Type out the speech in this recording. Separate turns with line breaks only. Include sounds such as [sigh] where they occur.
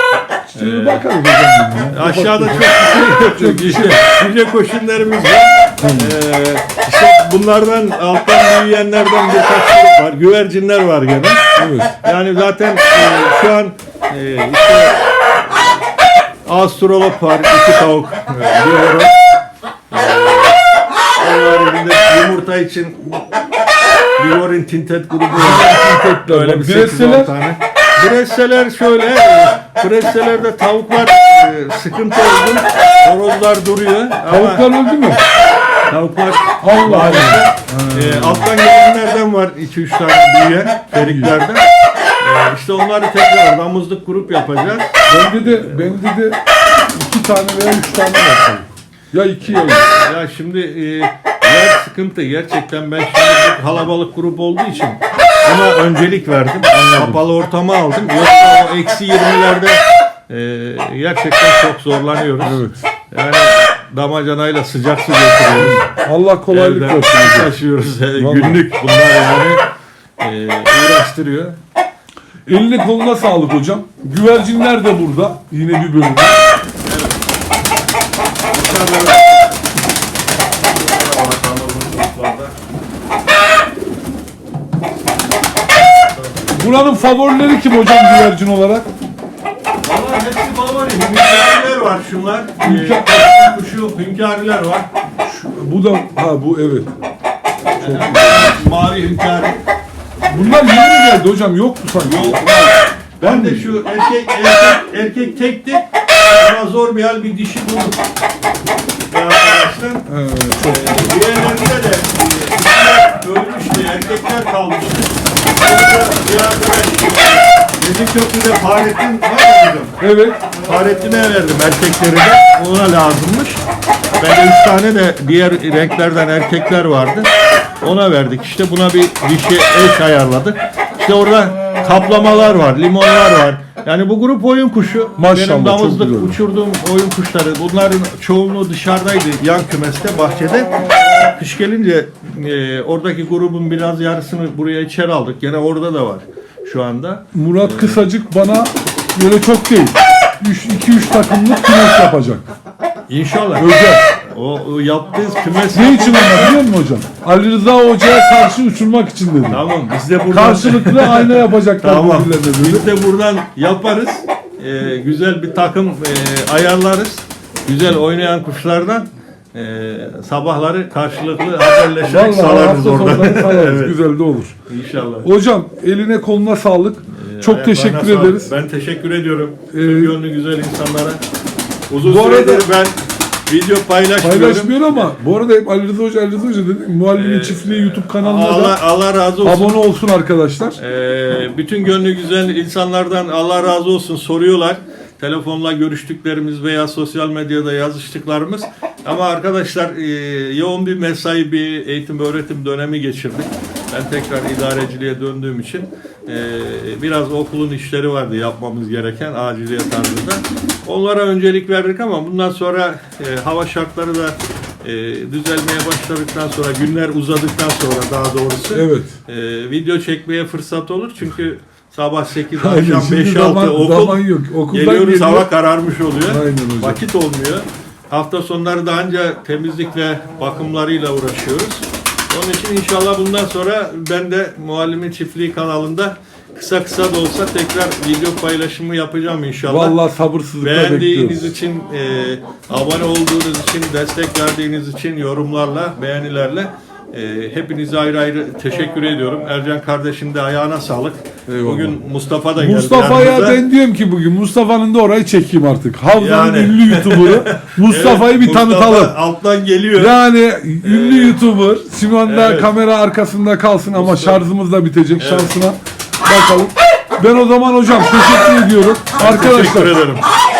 Şimdi bakarız hocam. ya.
Aşağıda çok şey. Çok yüce, yüce koşunlarımız var. Ee, işte bunlardan alttan büyüyenlerden birkaç grup var. Güvercinler var gene.
Evet.
Yani zaten e, şu an e, işte Astrolop var, iki tavuk, e, bir horoz. E, onun haricinde yumurta için Livorin Tinted grubu var. Öyle bir
Biresseler
8-10 tane. Bresseler şöyle, e, bresselerde tavuklar e, sıkıntı oldu. Horozlar duruyor. Ama
tavuklar öldü mü?
tavuklar
Allah Allah.
e, alttan gelenlerden var 2-3 tane büyüyen feriklerden. E, işte onları tekrar damızlık grup yapacağız.
Bende de bende de iki tane veya üç tane var tavuk. Ya iki ya üç.
Ya şimdi e, yer sıkıntı gerçekten ben şimdi bir kalabalık grup olduğu için buna öncelik verdim. Kapalı ortama aldım. Yoksa o eksi 20'lerde e, gerçekten çok zorlanıyoruz.
Evet.
Yani damacanayla sıcak su getiriyoruz.
Allah kolaylık
Evden
versin. hocam.
taşıyoruz. [laughs]
Vallahi.
günlük bunlar yani e, uğraştırıyor.
Eline koluna sağlık hocam. Güvercinler de burada. Yine bir bölüm. Buranın favorileri kim hocam güvercin olarak?
Valla hepsi favori. Hünkâriler var şunlar.
Hünkâr-
E, kuşu hünkâriler var.
Bu da ha bu evet.
Mavi hünkâri.
Bunlar yeni mi geldi hocam? Yoktu sanki.
Yok. Ben de şu erkek erkek erkek tekti. Ama zor bir hal bir dişi buldum. Ya arkadaşlar.
He, çok
e, Diğerlerinde de ölmüştü, erkekler kalmıştı. Burada bir arkadaş Gezi Köprü'de Fahrettin var.
Evet.
Fahrettin'e verdim erkekleri de. Ona lazımmış. Ben de üç tane de diğer renklerden erkekler vardı. Ona verdik. İşte buna bir dişi eş ayarladık. İşte orada kaplamalar var, limonlar var. Yani bu grup oyun kuşu.
Maşallah,
Benim damızlık uçurduğum oyun kuşları. Bunların çoğunluğu dışarıdaydı yan kümeste, bahçede. Kış gelince e, oradaki grubun biraz yarısını buraya içeri aldık. Gene orada da var şu anda.
Murat Kısacık bana böyle çok değil. 2-3 takımlık kümes yapacak.
İnşallah.
Özel.
O, o yaptığınız kümes...
Ne için ama biliyor musun hocam? Ali Rıza Hoca'ya karşı uçurmak için dedi.
Tamam biz de buradan...
Karşılıklı ayna yapacaklar
Tamam.
birbirlerine.
Biz de buradan yaparız. Ee, güzel bir takım e, ayarlarız. Güzel oynayan kuşlardan e, sabahları karşılıklı haberleşerek
Vallahi
salarız
hafta
orada.
sonları salarız. [laughs]
evet.
Güzel de olur.
İnşallah.
Hocam eline koluna sağlık. Çok
Ayaklarına
teşekkür
sağlık.
ederiz.
Ben teşekkür ediyorum.
Ee,
Tüm gönlü güzel insanlara. Uzun
Bu
süredir
arada-
ben video paylaşmıyorum.
Paylaşmıyor ama bu arada hep Ali Rıza Hoca, Ali Rıza Hoca dedi. Muhallimin Çiftliği YouTube kanalına
Allah,
da
Allah razı olsun.
abone olsun arkadaşlar.
Ee, bütün gönlü güzel insanlardan Allah razı olsun soruyorlar. Telefonla görüştüklerimiz veya sosyal medyada yazıştıklarımız. Ama arkadaşlar e, yoğun bir mesai bir eğitim öğretim dönemi geçirdik. Ben tekrar idareciliğe döndüğüm için e, biraz okulun işleri vardı yapmamız gereken aciliyet tarzında. Onlara öncelik verdik ama bundan sonra e, hava şartları da e, düzelmeye başladıktan sonra günler uzadıktan sonra daha doğrusu
Evet.
e, video çekmeye fırsat olur çünkü sabah 8
Aynen,
akşam
şimdi
5
zaman-
6 okul
zaman yok. Okuldan
geliyoruz
geliyor.
hava kararmış oluyor.
Aynen hocam.
Vakit olmuyor. Hafta sonları da ancak temizlikle bakımlarıyla uğraşıyoruz. Onun için inşallah bundan sonra ben de Muallimin Çiftliği kanalında kısa kısa da olsa tekrar video paylaşımı yapacağım inşallah.
Vallahi sabırsızlıkla
Beğendiğiniz
bekliyoruz.
için, e, abone olduğunuz için, destek verdiğiniz için yorumlarla, beğenilerle e, hepinize ayrı ayrı teşekkür ediyorum. Ercan kardeşim de ayağına sağlık.
Eyvallah.
Bugün Mustafa da geldi.
Mustafa'ya
yanımıza.
ben diyorum ki bugün Mustafa'nın da orayı çekeyim artık. Havzanın
Yani.
ünlü YouTuber'ı [laughs] Mustafa'yı
Evet,
bir
Mustafa
tanıtalım.
alttan geliyor.
Yani ünlü YouTuber şu anda
Evet.
kamera arkasında kalsın ama
Mustafa.
şarjımız da bitecek şansına. Bakalım. Ben o zaman hocam teşekkür ediyorum. Arkadaşlar
Teşekkür ederim.